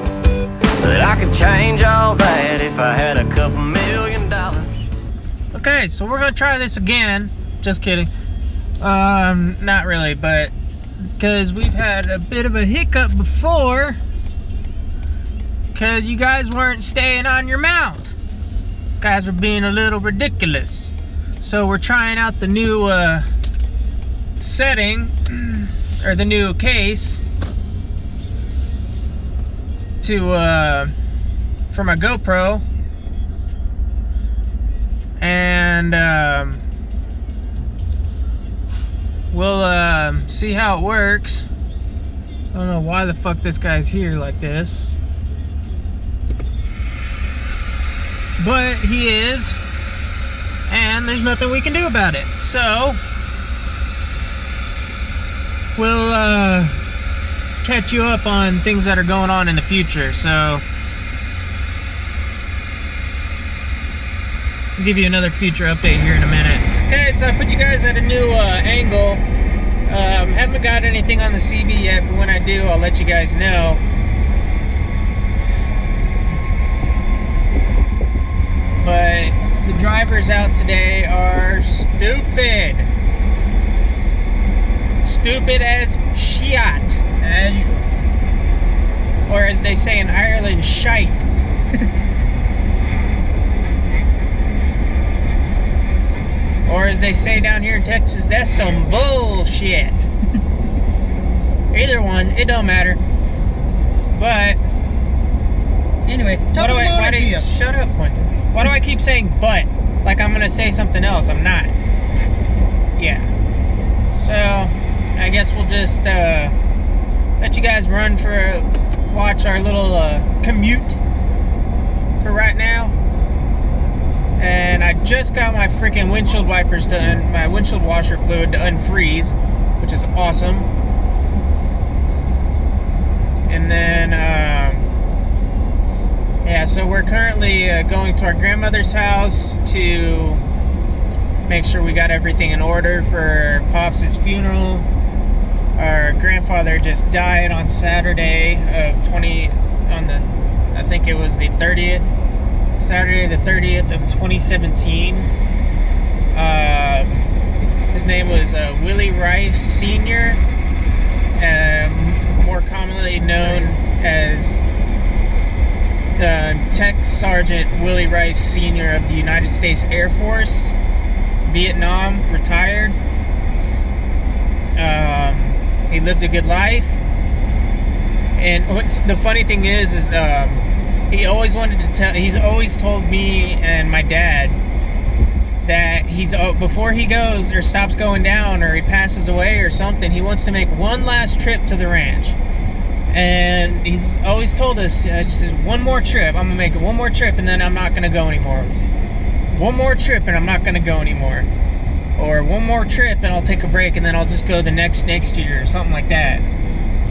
But I could change all that if I had a couple million dollars. Okay, so we're gonna try this again. Just kidding. Um, not really, but because we've had a bit of a hiccup before because you guys weren't staying on your mount. You guys were being a little ridiculous. So we're trying out the new uh, setting or the new case to uh, for my GoPro and um, we'll uh, see how it works. I don't know why the fuck this guy's here like this. But he is. And there's nothing we can do about it. So, we'll uh, catch you up on things that are going on in the future. So, I'll give you another future update here in a minute. Okay, so I put you guys at a new uh, angle. Um, haven't got anything on the CB yet, but when I do, I'll let you guys know. But the drivers out today are stupid. Stupid as shit. As usual. Or as they say in Ireland, shite. or as they say down here in Texas, that's some bullshit. Either one, it don't matter. But Anyway, talk do I, why do you. shut up, Quentin? Why do I keep saying but? Like I'm gonna say something else. I'm not. Yeah. So I guess we'll just uh, let you guys run for watch our little uh, commute for right now. And I just got my freaking windshield wipers done, my windshield washer fluid to unfreeze, which is awesome. And then. Um, yeah, so we're currently uh, going to our grandmother's house to make sure we got everything in order for Pops' funeral. Our grandfather just died on Saturday of 20 on the I think it was the 30th Saturday the 30th of 2017. Uh, his name was uh, Willie Rice Sr., um, more commonly known as uh, Tech Sergeant Willie Rice Sr. of the United States Air Force, Vietnam, retired. Um, lived a good life. And what's the funny thing is, is um, he always wanted to tell. He's always told me and my dad that he's oh, before he goes or stops going down or he passes away or something. He wants to make one last trip to the ranch and he's always told us uh, just one more trip i'm gonna make it one more trip and then i'm not gonna go anymore one more trip and i'm not gonna go anymore or one more trip and i'll take a break and then i'll just go the next next year or something like that.